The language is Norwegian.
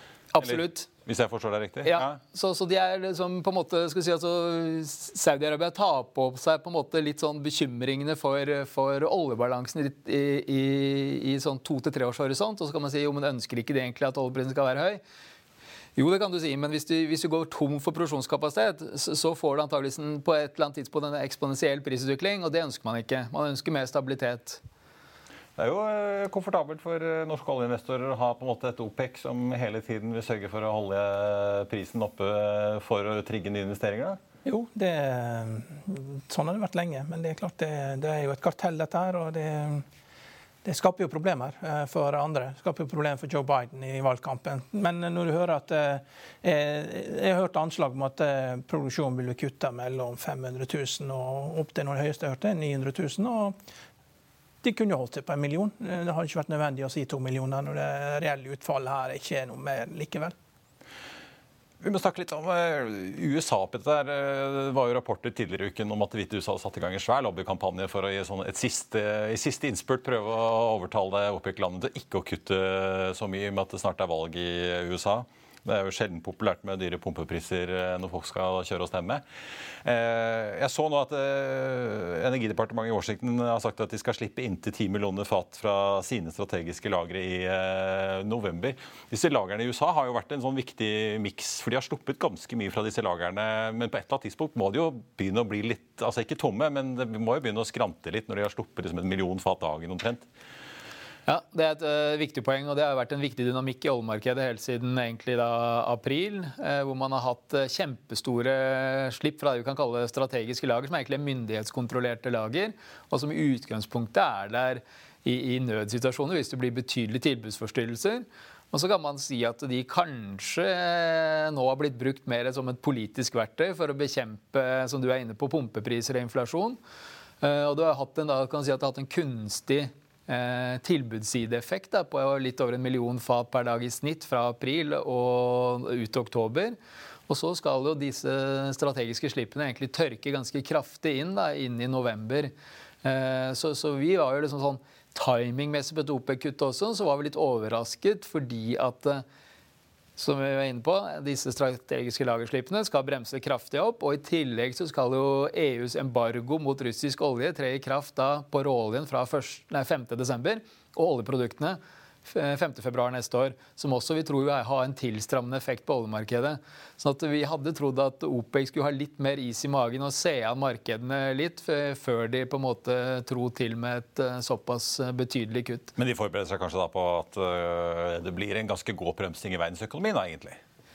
Absolutt. Eller, hvis jeg forstår deg riktig? Ja, Så, så, de er liksom på en måte, skal si altså, Saudi-Arabia tar på seg på en måte litt sånn bekymringene for, for oljebalansen i, i, i sånn to til tre års horisont. Og så kan man si jo, men ønsker ikke de egentlig at oljeprisen skal være høy? Jo, det kan du si, men hvis du, hvis du går tom for produksjonskapasitet, så, så får du antakeligvis på et eller annet tidspunkt en eksponentiell prisutvikling, og det ønsker man ikke. Man ønsker mer stabilitet. Det er jo eh, komfortabelt for eh, norske oljeinvestorer å ha på en måte et OPEC som hele tiden vil sørge for å holde prisen oppe for å trigge nye investeringer? Jo, det, sånn har det vært lenge. Men det er klart det, det er jo et kartell, dette her. og det, det skaper jo problemer eh, for andre. Det skaper jo problemer for Joe Biden i valgkampen. Men når du hører at Jeg har hørt anslag om at produksjonen ville kutte mellom 500 000 og opp til noen høyeste jeg hørte, 900 000. og de kunne holdt seg på en million. Det har ikke vært nødvendig å si to millioner når det reelle utfallet her ikke er noe mer likevel. Vi må snakke litt om uh, USA. Peter. Det var jo rapporter tidligere i uken om at hvite USA hadde satt i gang en svær lobbykampanje for å i sånn et siste, i siste innspurt prøve å overtale OPEC-landet til ikke å kutte så mye, med at det snart er valg i USA. Det er jo sjelden populært med dyre pumpepriser når folk skal kjøre og stemme. Jeg så nå at Energidepartementet i Washington har sagt at de skal slippe inntil 10 millioner fat fra sine strategiske lagre i november. Disse lagrene i USA har jo vært en sånn viktig miks, for de har sluppet ganske mye fra disse lagrene. Men på et eller annet tidspunkt må de jo begynne å bli litt Altså ikke tomme, men det må jo begynne å skrante litt når de har sluppet liksom en million fat dagen omtrent. Ja, Det er et uh, viktig poeng, og det har vært en viktig dynamikk i oljemarkedet helt siden egentlig da april, uh, hvor man har hatt uh, kjempestore slipp fra det vi kan kalle strategiske lager, som er egentlig er myndighetskontrollerte lager, og som i utgangspunktet er der i, i nødsituasjoner hvis det blir betydelige tilbudsforstyrrelser. Og så kan man si at de kanskje nå har blitt brukt mer som et politisk verktøy for å bekjempe som du er inne på, pumpepriser og inflasjon. Og du har hatt en, da, kan si at du har hatt en kunstig tilbudssideeffekt da, på litt over en million fat per dag i snitt fra april og ut til oktober. Og så skal jo disse strategiske slippene egentlig tørke ganske kraftig inn da, inn i november. Eh, så, så, vi var jo liksom sånn timingmessig på et OPEC-kutt også, så var vi litt overrasket fordi at eh, som vi var inne på, disse strategiske lagerslippene skal bremse kraftig opp. og I tillegg så skal jo EUs embargo mot russisk olje tre i kraft da på råoljen fra 5.12. Og oljeproduktene 5.2 neste år, som også vi tror vil ha en tilstrammende effekt på oljemarkedet. Sånn at Vi hadde trodd at OPEC skulle ha litt mer is i magen og se an markedene litt, før de på en måte tro til med et eh, såpass eh, betydelig kutt. Men de forbereder seg kanskje da på at eh, det blir en ganske god oppbremsing i verdensøkonomien, egentlig?